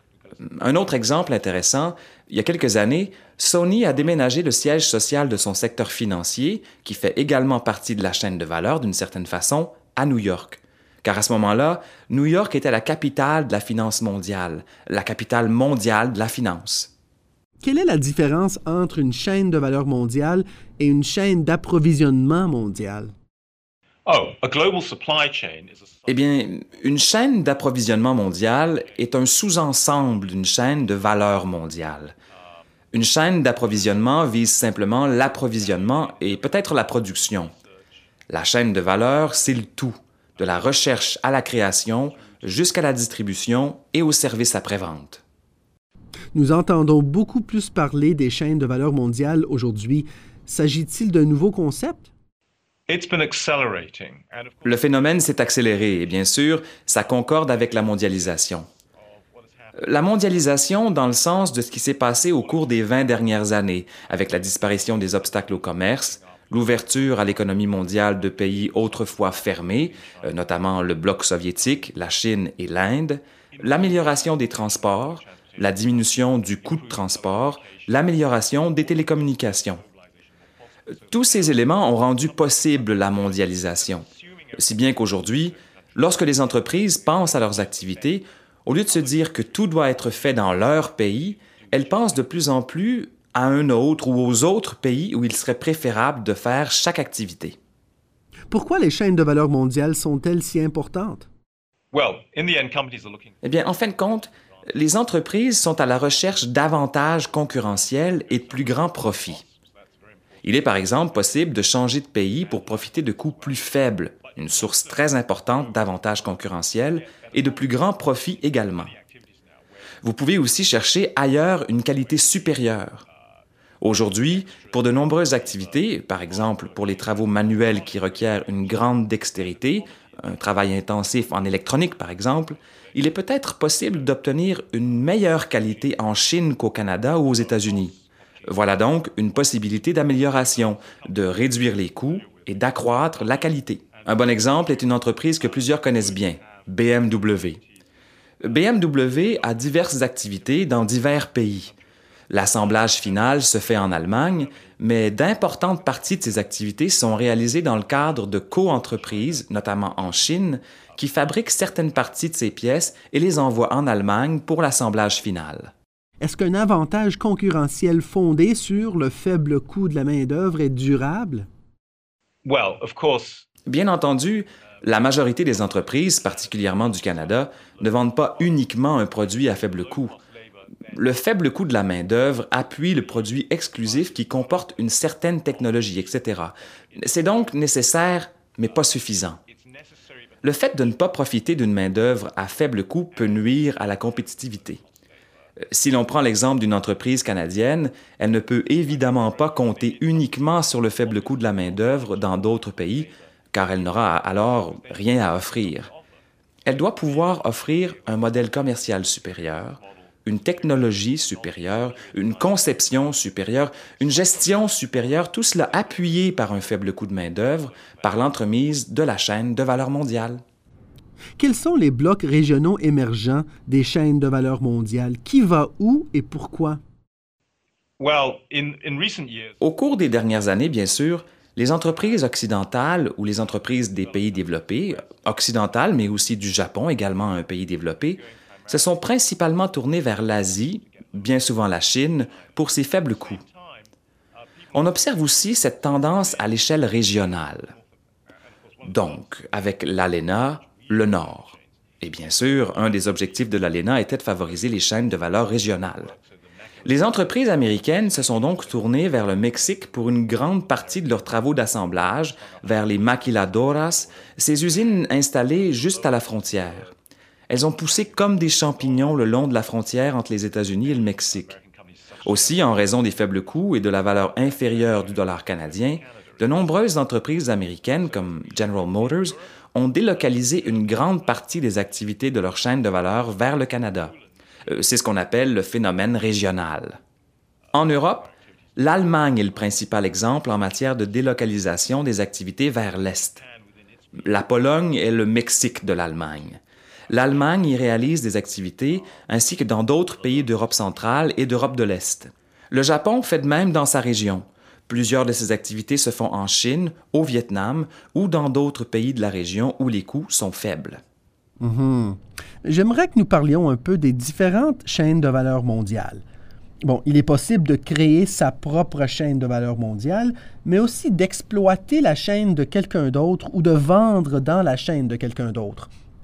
Un autre exemple intéressant, il y a quelques années, Sony a déménagé le siège social de son secteur financier, qui fait également partie de la chaîne de valeur d'une certaine façon, à New York car à ce moment-là, New York était la capitale de la finance mondiale, la capitale mondiale de la finance. Quelle est la différence entre une chaîne de valeur mondiale et une chaîne d'approvisionnement mondiale? Oh, eh bien, une chaîne d'approvisionnement mondiale est un sous-ensemble d'une chaîne de valeur mondiale. Une chaîne d'approvisionnement vise simplement l'approvisionnement et peut-être la production. La chaîne de valeur, c'est le tout de la recherche à la création jusqu'à la distribution et au service après-vente. Nous entendons beaucoup plus parler des chaînes de valeur mondiale aujourd'hui. S'agit-il d'un nouveau concept? Le phénomène s'est accéléré et bien sûr, ça concorde avec la mondialisation. La mondialisation dans le sens de ce qui s'est passé au cours des 20 dernières années, avec la disparition des obstacles au commerce, l'ouverture à l'économie mondiale de pays autrefois fermés, euh, notamment le bloc soviétique, la Chine et l'Inde, l'amélioration des transports, la diminution du coût de transport, l'amélioration des télécommunications. Tous ces éléments ont rendu possible la mondialisation, si bien qu'aujourd'hui, lorsque les entreprises pensent à leurs activités, au lieu de se dire que tout doit être fait dans leur pays, elles pensent de plus en plus à un autre ou aux autres pays où il serait préférable de faire chaque activité. Pourquoi les chaînes de valeur mondiale sont-elles si importantes? Eh bien, en fin de compte, les entreprises sont à la recherche d'avantages concurrentiels et de plus grands profits. Il est par exemple possible de changer de pays pour profiter de coûts plus faibles, une source très importante d'avantages concurrentiels et de plus grands profits également. Vous pouvez aussi chercher ailleurs une qualité supérieure. Aujourd'hui, pour de nombreuses activités, par exemple pour les travaux manuels qui requièrent une grande dextérité, un travail intensif en électronique par exemple, il est peut-être possible d'obtenir une meilleure qualité en Chine qu'au Canada ou aux États-Unis. Voilà donc une possibilité d'amélioration, de réduire les coûts et d'accroître la qualité. Un bon exemple est une entreprise que plusieurs connaissent bien, BMW. BMW a diverses activités dans divers pays. L'assemblage final se fait en Allemagne, mais d'importantes parties de ces activités sont réalisées dans le cadre de co-entreprises, notamment en Chine, qui fabriquent certaines parties de ces pièces et les envoient en Allemagne pour l'assemblage final. Est-ce qu'un avantage concurrentiel fondé sur le faible coût de la main-d'œuvre est durable? Bien entendu, la majorité des entreprises, particulièrement du Canada, ne vendent pas uniquement un produit à faible coût le faible coût de la main-d'œuvre appuie le produit exclusif qui comporte une certaine technologie, etc. C'est donc nécessaire, mais pas suffisant. Le fait de ne pas profiter d'une main-d'œuvre à faible coût peut nuire à la compétitivité. Si l'on prend l'exemple d'une entreprise canadienne, elle ne peut évidemment pas compter uniquement sur le faible coût de la main-d'œuvre dans d'autres pays, car elle n'aura alors rien à offrir. Elle doit pouvoir offrir un modèle commercial supérieur, une technologie supérieure, une conception supérieure, une gestion supérieure, tout cela appuyé par un faible coût de main-d'œuvre, par l'entremise de la chaîne de valeur mondiale. Quels sont les blocs régionaux émergents des chaînes de valeur mondiale? Qui va où et pourquoi? Au cours des dernières années, bien sûr, les entreprises occidentales ou les entreprises des pays développés, occidentales mais aussi du Japon, également un pays développé, se sont principalement tournés vers l'Asie, bien souvent la Chine, pour ses faibles coûts. On observe aussi cette tendance à l'échelle régionale. Donc, avec l'ALENA, le Nord. Et bien sûr, un des objectifs de l'ALENA était de favoriser les chaînes de valeur régionales. Les entreprises américaines se sont donc tournées vers le Mexique pour une grande partie de leurs travaux d'assemblage, vers les maquiladoras, ces usines installées juste à la frontière. Elles ont poussé comme des champignons le long de la frontière entre les États-Unis et le Mexique. Aussi, en raison des faibles coûts et de la valeur inférieure du dollar canadien, de nombreuses entreprises américaines comme General Motors ont délocalisé une grande partie des activités de leur chaîne de valeur vers le Canada. Euh, c'est ce qu'on appelle le phénomène régional. En Europe, l'Allemagne est le principal exemple en matière de délocalisation des activités vers l'Est. La Pologne est le Mexique de l'Allemagne. L'Allemagne y réalise des activités, ainsi que dans d'autres pays d'Europe centrale et d'Europe de l'Est. Le Japon fait de même dans sa région. Plusieurs de ces activités se font en Chine, au Vietnam ou dans d'autres pays de la région où les coûts sont faibles. Mhm. J'aimerais que nous parlions un peu des différentes chaînes de valeur mondiale. Bon, il est possible de créer sa propre chaîne de valeur mondiale, mais aussi d'exploiter la chaîne de quelqu'un d'autre ou de vendre dans la chaîne de quelqu'un d'autre.